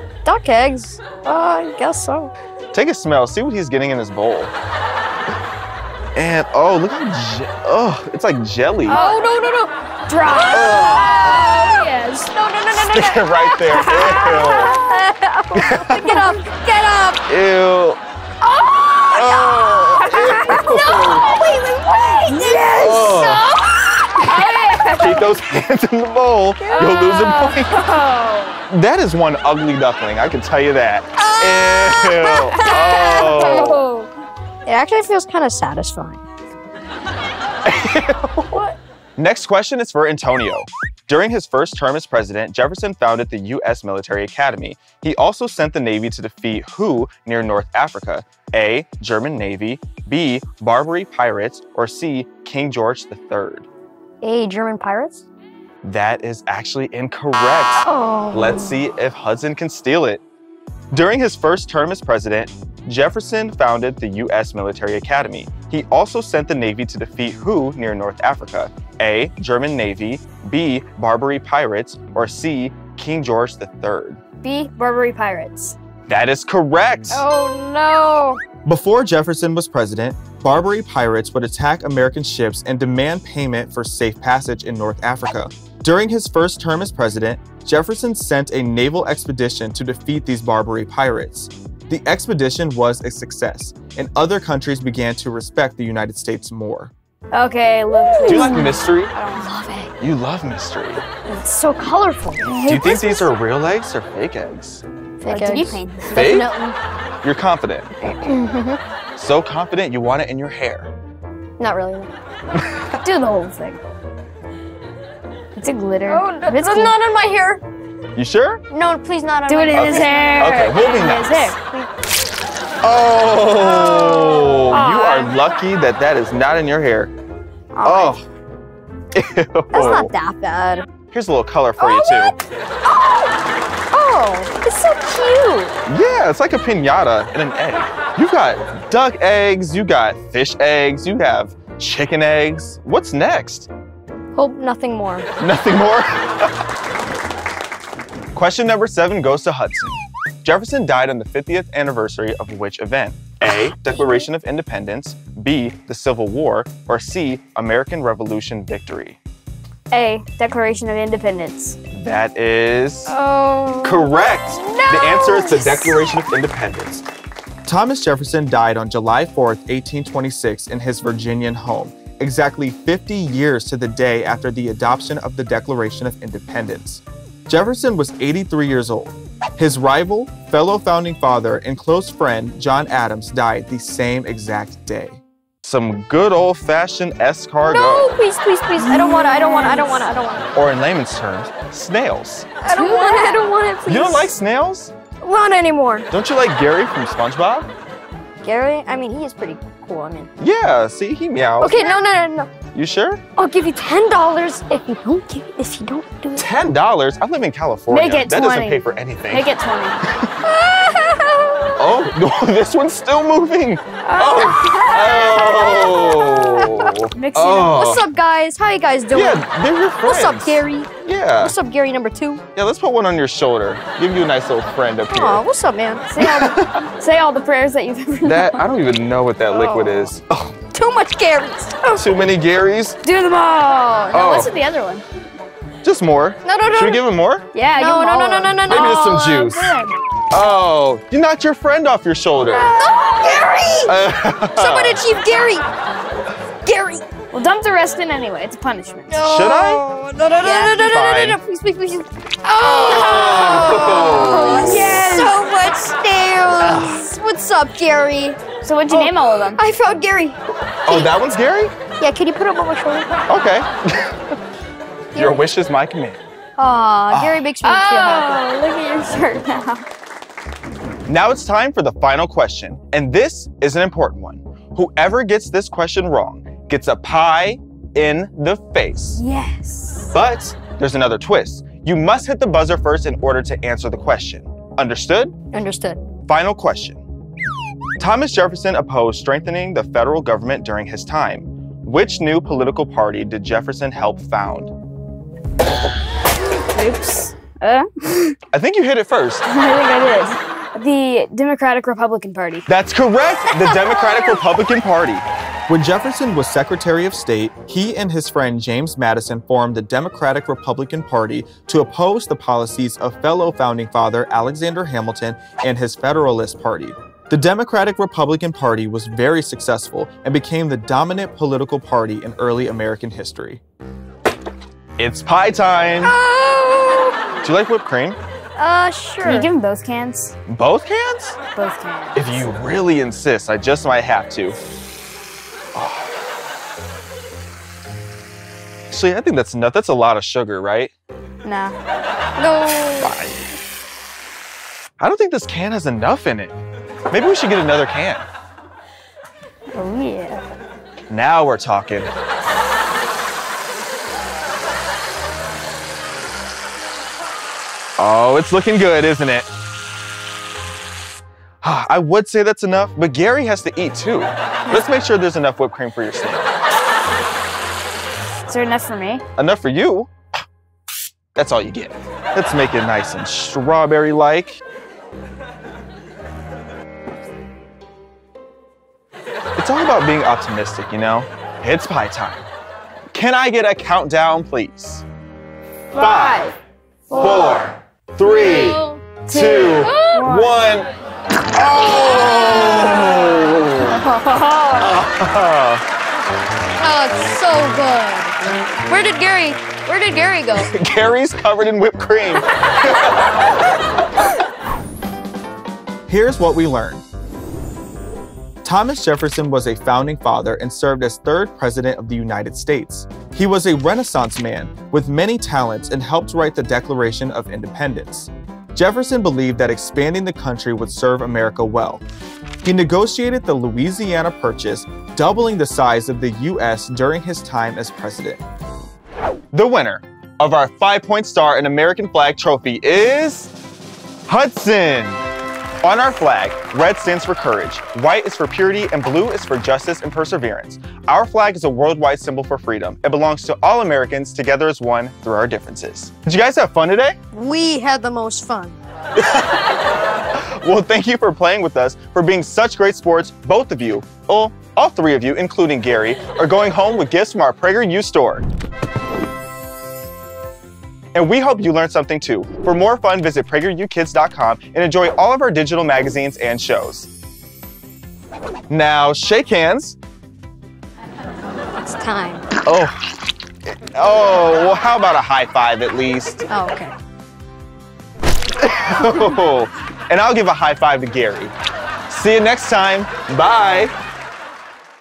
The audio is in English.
Duck eggs. Uh, I guess so. Take a smell, see what he's getting in his bowl. And oh, look how je- oh, it's like jelly. Oh, no, no, no. Dry. Ugh. yes. No, no, no, no, no, Stick it right there. Get up. Get up. Ew. Ew. Oh. No, wait, wait, wait. Yes. Oh. Keep those hands in the bowl. You'll lose a point. Oh. That is one ugly duckling, I can tell you that. Ew. Oh. Oh. It actually feels kind of satisfying. Next question is for Antonio. During his first term as president, Jefferson founded the U.S. Military Academy. He also sent the Navy to defeat who near North Africa? A. German Navy, B. Barbary pirates, or C. King George III? Hey, German pirates? That is actually incorrect. Oh. Let's see if Hudson can steal it. During his first term as president, Jefferson founded the U.S. Military Academy. He also sent the Navy to defeat who near North Africa? A. German Navy, B. Barbary pirates, or C. King George III? B. Barbary Pirates. That is correct. Oh, no. Before Jefferson was president, Barbary pirates would attack American ships and demand payment for safe passage in North Africa. During his first term as president, Jefferson sent a naval expedition to defeat these Barbary pirates. The expedition was a success, and other countries began to respect the United States more. Okay, look. Do you like mystery? I love it. You love mystery. It's so colorful. Do you think these are real eggs or fake eggs? Fake Did you eggs. paint them? Fake? Definitely. You're confident. so confident you want it in your hair. Not really. Do the whole thing. It's a glitter. Oh, If that's it's not gl- in my hair. You sure? No, please not on Do my it in hair. his hair. Okay, we'll be nice. his hair. Oh, you are lucky that that is not in your hair. Oh, Oh. That's not that bad. Here's a little color for you oh, too. Oh, oh, it's so cute. Yeah, it's like a pinata and an egg. You got duck eggs, you got fish eggs, you have chicken eggs. What's next? Hope nothing more. Nothing more? Question number seven goes to Hudson. Jefferson died on the 50th anniversary of which event? A. Declaration of Independence. B. The Civil War. Or C. American Revolution victory. A. Declaration of Independence. That is Oh. correct. No! The answer is the Declaration of Independence. Thomas Jefferson died on July 4th, 1826, in his Virginian home, exactly 50 years to the day after the adoption of the Declaration of Independence. Jefferson was 83 years old. His rival, fellow founding father, and close friend, John Adams, died the same exact day. Some good old fashioned escargot, No, please, please, please. I don't want it. I don't want it. I don't want it. I don't want it. or in layman's terms, snails. I don't want it. I don't want it. Please. You don't like snails? Not anymore. Don't you like Gary from SpongeBob? Gary, I mean, he is pretty cool. I mean, Yeah, see, he meows. okay, no, no, no, no. You sure? I'll give you ten dollars if you don't give. If you don't do it. $10? I live in California. Make it that doesn't pay for anything. Make it 20. Oh, no, this one's still moving. Oh. Oh. Mixing Oh. What's up, guys? How you guys doing? Yeah, they're your friends. What's up, Gary? Yeah. What's up, Gary number two? Yeah, let's put one on your shoulder. Give you a nice little friend up here. Aw, what's up, man? Say all, the, say all the prayers that you've ever That I don't even know what that liquid Oh. is. Oh, Too much Garys. too many Garys. Do them all. No, Oh. what's with the other one? Just more. No, no, no. Should we give him more? Yeah, no, give 'em no, all no, of no, no, them. no, no. Maybe just some juice. good. Oh, you knocked your friend off your shoulder. Oh, Gary! Someone achieve Gary! Gary! Well, dump the rest in anyway. It's a punishment. Should I? No, no, no, Yeah, no, no, no, no, no, no, please, please, please. Oh. oh. Yes! So much stairs! What's up, Gary? So what'd you oh, name all of them? I found Gary. Oh, that one's Gary? Yeah, can you put him on my shoulder? Okay. your wish is my command. Aw, Gary makes me feel happy. Oh, look at your shirt now. Now it's time for the final question, and this is an important one. Whoever gets this question wrong gets a pie in the face. Yes. But there's another twist. You must hit the buzzer first in order to answer the question. Understood? Understood. Final question. Thomas Jefferson opposed strengthening the federal government during his time. Which new political party did Jefferson help found? Oops. Uh, I think you hit it first. I think I did. The Democratic Republican Party. That's correct, the Democratic Republican Party. When Jefferson was Secretary of State, he and his friend James Madison formed the Democratic Republican Party to oppose the policies of fellow founding father Alexander Hamilton and his Federalist Party. The Democratic Republican Party was very successful and became the dominant political party in early American history. It's pie time! Oh! Do you like whipped cream? Uh, Can sure. you give him both cans? Both cans? Both cans. If you really insist, I just might have to. Oh. Actually, I think that's enough. That's a lot of sugar, right? Nah. no. Fine. I don't think this can has enough in it. Maybe we should get another can. Oh yeah. Now we're talking. Oh, it's looking good, isn't it? I would say that's enough, but Gary has to eat too. Let's make sure there's enough whipped cream for your snack. Is there enough for me? Enough for you? That's all you get. Let's make it nice and strawberry-like. It's all about being optimistic, you know? It's pie time. Can I get a countdown, please? Five, four, three, two, one. Oh! Oh, it's so good. Where did Gary, where did Gary go? Gary's covered in whipped cream. Here's what we learned. Thomas Jefferson was a founding father and served as third president of the United States. He was a Renaissance man with many talents and helped write the Declaration of Independence. Jefferson believed that expanding the country would serve America well. He negotiated the Louisiana Purchase, doubling the size of the U.S. during his time as president. The winner of our five point star and American flag trophy is Hudson. On our flag, red stands for courage, white is for purity, and blue is for justice and perseverance. Our flag is a worldwide symbol for freedom. It belongs to all Americans together as one through our differences. Did you guys have fun today? We had the most fun. Well, thank you for playing with us, for being such great sports. Both of you, oh, all three of you, including Gary, are going home with gifts from our PragerU store. And we hope you learned something too. For more fun, visit PragerUKids.com and enjoy all of our digital magazines and shows. Now, shake hands. It's time. Oh, oh, well, how about a high five at least? Oh, okay. and I'll give a high five to Gary. See you next time. Bye.